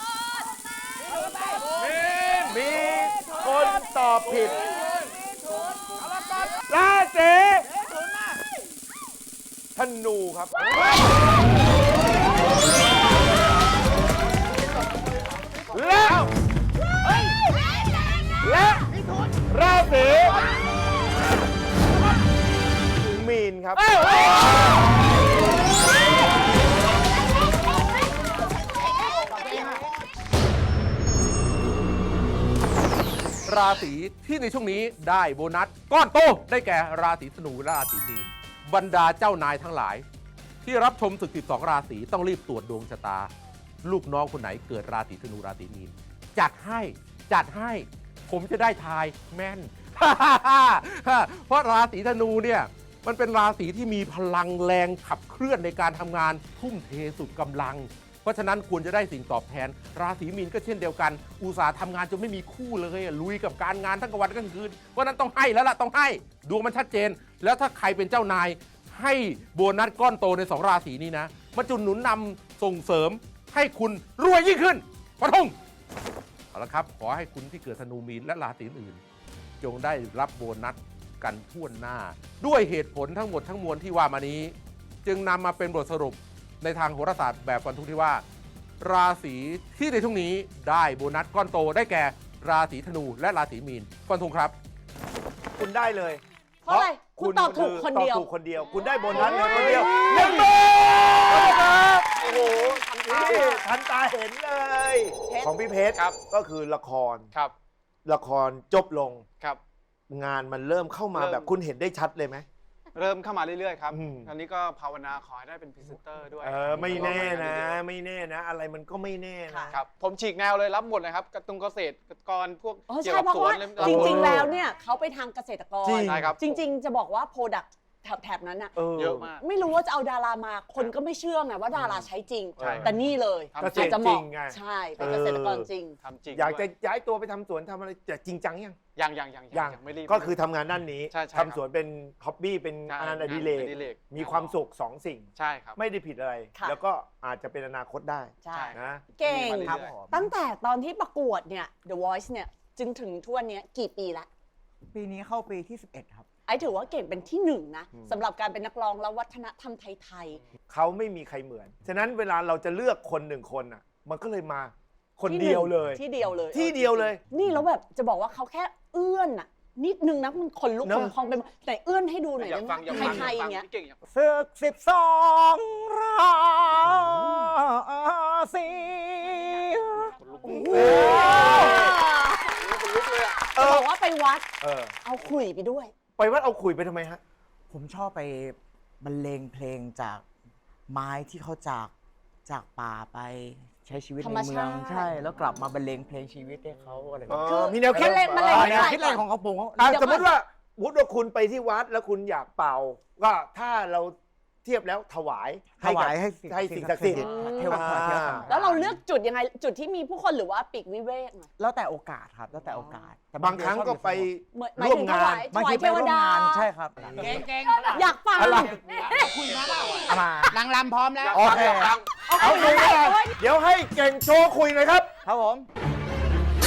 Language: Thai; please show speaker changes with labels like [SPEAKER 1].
[SPEAKER 1] มีคนตอบผิด ราศี ธนูครับ และและราศีมีนครับ
[SPEAKER 2] ราศีที่ในช่วงนี้ได้โบนัสก้อนโตได้แก่ราศีธนูและราศีมีน บรรดาเจ้านายทั้งหลาย ที่รับชมศึก12 ราศีต้องรีบตรวจดวงชะตา ลูกน้องคนไหนเกิดราศีธนูราศีมีนจัดให้จัดให้ผมจะได้ทายแม่น เพราะราศีธนูเนี่ยมันเป็นราศีที่มีพลังแรงขับเคลื่อนในการทำงานทุ่มเทสุดกำลัง เพราะฉะนั้นควรจะได้สิ่งตอบแทน ราศีมีนก็เช่นเดียวกัน อุตสาห์ทำงานจนไม่มีคู่เลยลุยกับการงานทั้งกลางวันกลางคืนเพราะนั้นต้องให้แล้วล่ะต้องให้ดวงมันชัดเจน แล้วถ้าใครเป็นเจ้านายให้โบนัสก้อนโตในสองราศีนี้นะมาจุนหนุนนำส่งเสริมให้คุณรวยยิ่งขึ้นฟันธงเอาละครับ ขอให้คุณที่เกิดธนูมีนและราศีอื่น จงได้รับโบนัสกันทั่วหน้า ด้วยเหตุผลทั้งหมดทั้งมวลที่ว่ามานี้ จึงนำมาเป็นบทสรุปในทางโหราศาสตร์แบบฟันธงที่ว่า ราศีที่ในช่วงนี้ได้โบนัสก้อนโตได้แก่ราศีธนูและราศีมีนฟันธงครับ
[SPEAKER 1] คุณได้เลย
[SPEAKER 3] เพราะอะไรคุณตอบถูกคนเดียว
[SPEAKER 1] ตอบถูกคนเดียว คุณได้โบนัสเลยคนเดียวหนึ่งหมื่นครับโอ้โหนี่ทันตาเห็นเลย
[SPEAKER 3] เพชร
[SPEAKER 1] ของพี่เพชร
[SPEAKER 4] ครับ
[SPEAKER 1] ก็คือละคร
[SPEAKER 4] ครับ
[SPEAKER 1] ละครจบลง
[SPEAKER 4] ครับ
[SPEAKER 1] งานมันเริ่มเข้ามา
[SPEAKER 4] เริ่ม
[SPEAKER 1] แบบคุณเห็นได้ชัดเลยไหม
[SPEAKER 4] เริ่มเข้ามาเรื่อยๆครับ
[SPEAKER 1] อืม
[SPEAKER 4] อันนี้ก็ภาวนาขอให้ได้เป็นพรีเซนเตอร์ด้วย
[SPEAKER 1] เออไม่แน่นะ
[SPEAKER 4] ก็
[SPEAKER 1] ไม่แน่นะ อะไรมันก็ไม่แน่นะ
[SPEAKER 4] ครับผมฉีกแนวเลยรับหมดเลยครับกระตุงเกษตรกรพวก
[SPEAKER 3] อ๋อ
[SPEAKER 4] เกี่ย
[SPEAKER 3] ใช่
[SPEAKER 4] วกับ
[SPEAKER 3] เพราะ
[SPEAKER 4] สว
[SPEAKER 3] ว่าน
[SPEAKER 4] เลย
[SPEAKER 3] จริงๆแล้วเนี่ยเขาไปทางเกษตรกร
[SPEAKER 1] จริง
[SPEAKER 4] ใช่ครับ
[SPEAKER 3] จริง ๆ จะบอกว่าโปรดัก แถบๆนั้นอะ
[SPEAKER 1] เออ
[SPEAKER 4] เยอะมาก
[SPEAKER 3] ไม่รู้ว่าจะเอาดารามาคนก็ไม่เชื่อไงว่าดาราใช้จริง
[SPEAKER 4] ใช่
[SPEAKER 3] แต่นี่เลย
[SPEAKER 4] ทำ
[SPEAKER 1] เกษ
[SPEAKER 3] อา
[SPEAKER 1] ต
[SPEAKER 3] จ
[SPEAKER 1] ร
[SPEAKER 3] จะเห
[SPEAKER 1] จริ
[SPEAKER 3] มาะ
[SPEAKER 1] งไง
[SPEAKER 3] ใช่เป็นเกษตรกรจริง
[SPEAKER 4] ทำจริง
[SPEAKER 1] อยากจะ
[SPEAKER 4] ด้วย
[SPEAKER 1] ย้ายตัวไปทำสวนทำอะไรจะจริงจังยัง
[SPEAKER 4] ยังยังยัง
[SPEAKER 1] ยัง
[SPEAKER 4] ยังไม่รีบ
[SPEAKER 1] ก็คือทำงานด้านนี้
[SPEAKER 4] ใช่ใช่
[SPEAKER 1] ทำสวนเป็นฮ็อบบี้เป็น
[SPEAKER 4] ใช่
[SPEAKER 1] งานอดิเรก
[SPEAKER 4] งานอดิเรก
[SPEAKER 1] มีความสุขสองสิ่ง
[SPEAKER 4] ใช่ครับ
[SPEAKER 1] ไม่ได้ผิดอะไร
[SPEAKER 3] ค่ะ
[SPEAKER 1] แล้วก็อาจจะเป็นอนาคตได้
[SPEAKER 3] ใช่
[SPEAKER 1] นะ
[SPEAKER 3] เก่ง
[SPEAKER 4] มีมาเรื่อยๆ
[SPEAKER 5] ครับผม
[SPEAKER 3] ตั้งแต่ตอนที่ประกวดเนี่ย The Voice เนี่ย จึงถึงทุกวันเนี้ยกี่ปีละ
[SPEAKER 5] ปีนี้เข้าปีที่ 11 ครับ
[SPEAKER 3] ไอ้ถือว่าเก่งเป็นที่หนึ่งนะ
[SPEAKER 1] อืม
[SPEAKER 3] สำหรับการเป็นนักร้องและวัฒนธรรมไทย
[SPEAKER 1] เขาไม่มีใครเหมือน ฉะนั้นเวลาเราจะเลือกคนหนึ่งคนอะ มันก็เลยมา
[SPEAKER 3] ๆ
[SPEAKER 1] คน
[SPEAKER 3] ที่
[SPEAKER 1] เดียว
[SPEAKER 3] หนึ่ง
[SPEAKER 1] เลย
[SPEAKER 3] ที่เดียวเลย
[SPEAKER 1] ที่เดียวเลย
[SPEAKER 3] นี่แล้วแบบจะบอกว่าเขาแค่เอื้อนอะนิดนึงนะมันขนลุก
[SPEAKER 1] เน
[SPEAKER 3] ข
[SPEAKER 1] อะ
[SPEAKER 3] นพองไปหมดแต่เอื้อนให้ดูหน่อย
[SPEAKER 4] อยา
[SPEAKER 3] ได้
[SPEAKER 4] ก
[SPEAKER 3] ไหม
[SPEAKER 4] ฟังอยากฟัง
[SPEAKER 3] ไทยๆ
[SPEAKER 4] อ
[SPEAKER 3] อย่าง
[SPEAKER 4] ยากฟัง
[SPEAKER 3] เงี้ย
[SPEAKER 4] พี่เก่งอยากฟัง
[SPEAKER 5] ศึกสิบสองราศี
[SPEAKER 3] จะบอกว่าไปวัด
[SPEAKER 1] เออ
[SPEAKER 3] เอาขลุ่ยไปด้วย
[SPEAKER 1] ไปวัดเอาขุยไปทำไมฮะ
[SPEAKER 5] ผมชอบไปบรรเลงเพลงจากไม้ที่เขาจากจากป่าไปใช้ชีวิต
[SPEAKER 3] ธร
[SPEAKER 5] ใน
[SPEAKER 3] รม
[SPEAKER 5] เมื
[SPEAKER 3] ชา
[SPEAKER 5] อง
[SPEAKER 3] ติ
[SPEAKER 5] ใช่ แล้วกลับมาบรรเลงเพลงชีวิตให้เขาอะไรแบบ
[SPEAKER 1] อ๋อ
[SPEAKER 5] นี้
[SPEAKER 3] คือ
[SPEAKER 1] มีแนวคิด
[SPEAKER 3] บรรเลงบรรเลง
[SPEAKER 5] อ่า
[SPEAKER 3] ให้
[SPEAKER 5] แนว
[SPEAKER 3] ใคร
[SPEAKER 5] คิดอะไรของเขาผมเขา
[SPEAKER 1] อะ
[SPEAKER 3] เดี๋ยว
[SPEAKER 1] สมมติ
[SPEAKER 3] ก่อน
[SPEAKER 1] ว่าสมมติว่าคุณไปที่วัดแล้วคุณอยากเป่า ก็ถ้าเรา เทียบแล้วถวาย
[SPEAKER 5] ถวายให้
[SPEAKER 1] กับให้สิ่งศักดิ์สิทธิ์
[SPEAKER 5] เทวดาเทวดา
[SPEAKER 3] แล้วเราเลือกจุดยังไงจุดที่มีผู้คนหรือว่าปีกวิเวกหน่อย
[SPEAKER 5] แล้วแต่โอกาสครับแล้วแต่โอกาสแต่
[SPEAKER 1] บางครั้งก็ไป
[SPEAKER 3] เหมือนหมาย
[SPEAKER 1] ร่วม
[SPEAKER 3] ถึงถ
[SPEAKER 1] งาน
[SPEAKER 3] วายถ
[SPEAKER 5] บาง
[SPEAKER 3] วา
[SPEAKER 5] ที
[SPEAKER 3] ย
[SPEAKER 5] ไป
[SPEAKER 3] เทว
[SPEAKER 5] ร่วม
[SPEAKER 3] ดางา
[SPEAKER 5] นใช่ครับ
[SPEAKER 3] อยากฟัง
[SPEAKER 1] อะไร
[SPEAKER 5] มา
[SPEAKER 6] นางรำพร้อมแล้ว
[SPEAKER 1] โอเคเอาคุยกันเดี๋ยวให้เก่งโชว์คุยหน่อยครับ
[SPEAKER 5] ครับผม